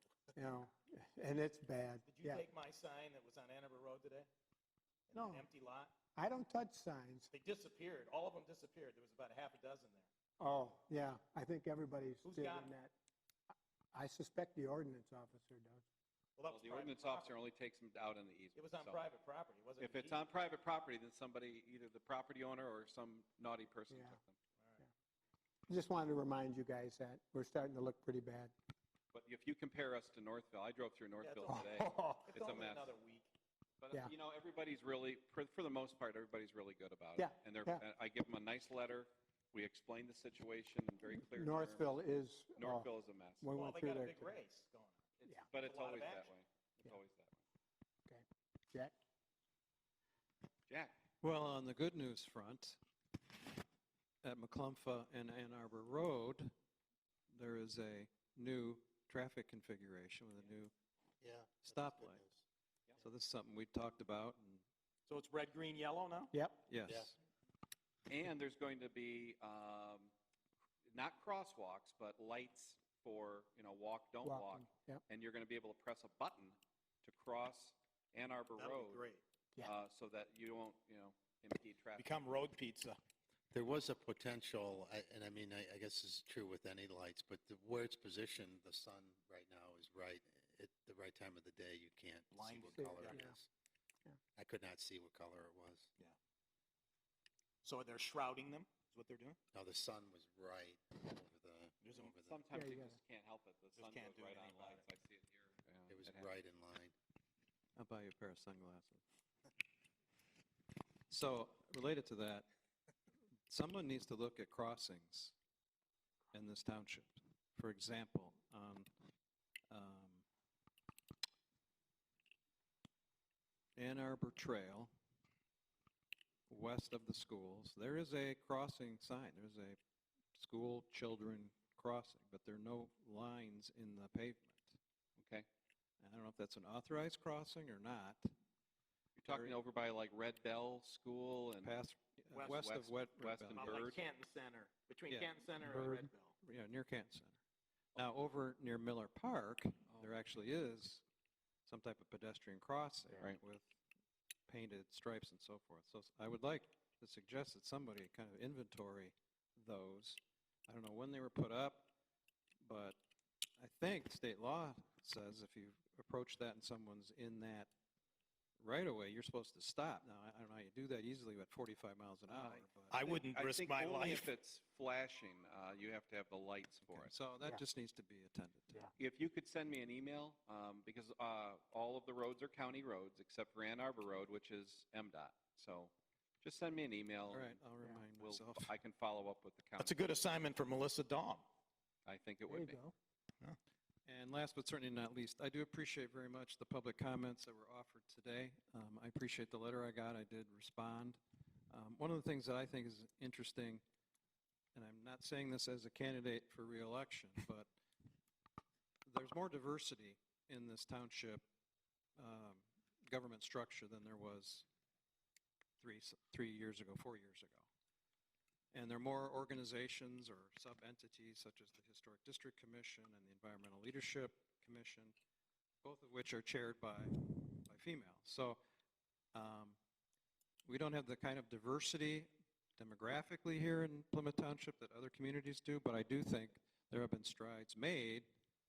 you know, and it's bad, Did you yeah. take my sign that was on Annabelle Road today? In No. An empty lot? I don't touch signs. They disappeared. All of them disappeared. There was about a half a dozen there. Oh, yeah, I think everybody's Who's doing got 'em? that. I suspect the ordinance officer does. Well, that Well, was the private ordinance property. officer only takes them out in the easement. It was on so private property, It wasn't. If it's on private property, then somebody, either the property owner or some naughty person Yeah. took them. Just wanted to remind you guys that we're starting to look pretty bad. But if you compare us to Northville, I drove through Northville all- today. Oh. It's It's a only mess. another week. But, Yeah. you know, everybody's really, for, for the most part, everybody's really good about it. Yeah, And they're, yeah. and I give them a nice letter. We explain the situation in very clear terms. Northville is, oh, Northville is a mess. we Well, went they through got a there. big race going on. It's- yeah. But It's it's a lot of always that action. way. It's Yeah. always that way. Jack? Jack, Well, on the good news front, at McClumpha and Ann Arbor Road, there is a new traffic configuration with a new Yeah. stoplight. So this is something we talked about, and So it's red, green, yellow now? Yep, yes, and there's going to be, um, not crosswalks, but lights for, you know, walk, don't walk. walking, yep. and you're going to be able to press a button to cross Ann Arbor That'll be Road, great. Yeah. uh, so that you won't, you know, impede traffic. Become road pizza. There was a potential, I- and I mean, I I guess this is true with any lights, but the- where it's positioned, the sun right now is right, at the right time of the day, you can't see Blind what See it, color it yeah. is. Yeah. I could not see what color it was. So they're shrouding them, is what they're doing? No, the sun was right over the, There's a- over the, Sometimes Yeah, you you just can't help it. The Just sun can't goes do right on anything about lights. I see it here. Yeah, it was happens. right in line. I'll buy you a pair of sunglasses. So related to that, someone needs to look at crossings in this township. For example, on um, Ann Arbor Trail, west of the schools, there is a crossing sign. There's a school children crossing, but there are no lines in the pavement. Okay. I don't know if that's an authorized crossing or not. You're talking over by like Red Bell School and Past, uh, West- west of west- Wet, Red west Bell. and About Bird. like Canton Center, between Yeah. Canton Center and Bird. Red Bell. yeah, near Canton Center. Now, over near Miller Park, there actually is some type of pedestrian crossing Right. with painted stripes and so forth. So s- I would like to suggest that somebody kind of inventory those. I don't know when they were put up, but I think state law says if you approach that and someone's in that right away, you're supposed to stop. Now, I I don't know how you do that easily at 45 miles an Uh, hour, but. I wouldn't I risk think my only life. if it's flashing, uh, you have to have the lights for Okay, it. So Yeah. that just needs to be attended to. If you could send me an email, um, because uh, all of the roads are county roads except for Ann Arbor Road, which is MDOT. So just send me an email. All right, and I'll Yeah. remind we'll- myself. I can follow up with the county. That's a good assignment for Melissa Dahm. I think it there you would be. go. And last but certainly not least, I do appreciate very much the public comments that were offered today. Um, I appreciate the letter I got. I did respond. Um, One of the things that I think is interesting, and I'm not saying this as a candidate for reelection, but there's more diversity in this township um, government structure than there was three, s- three years ago, four years ago. And there are more organizations or sub-entities such as the Historic District Commission and the Environmental Leadership Commission, both of which are chaired by, by females. So um, we don't have the kind of diversity demographically here in Plymouth Township that other communities do, but I do think there have been strides made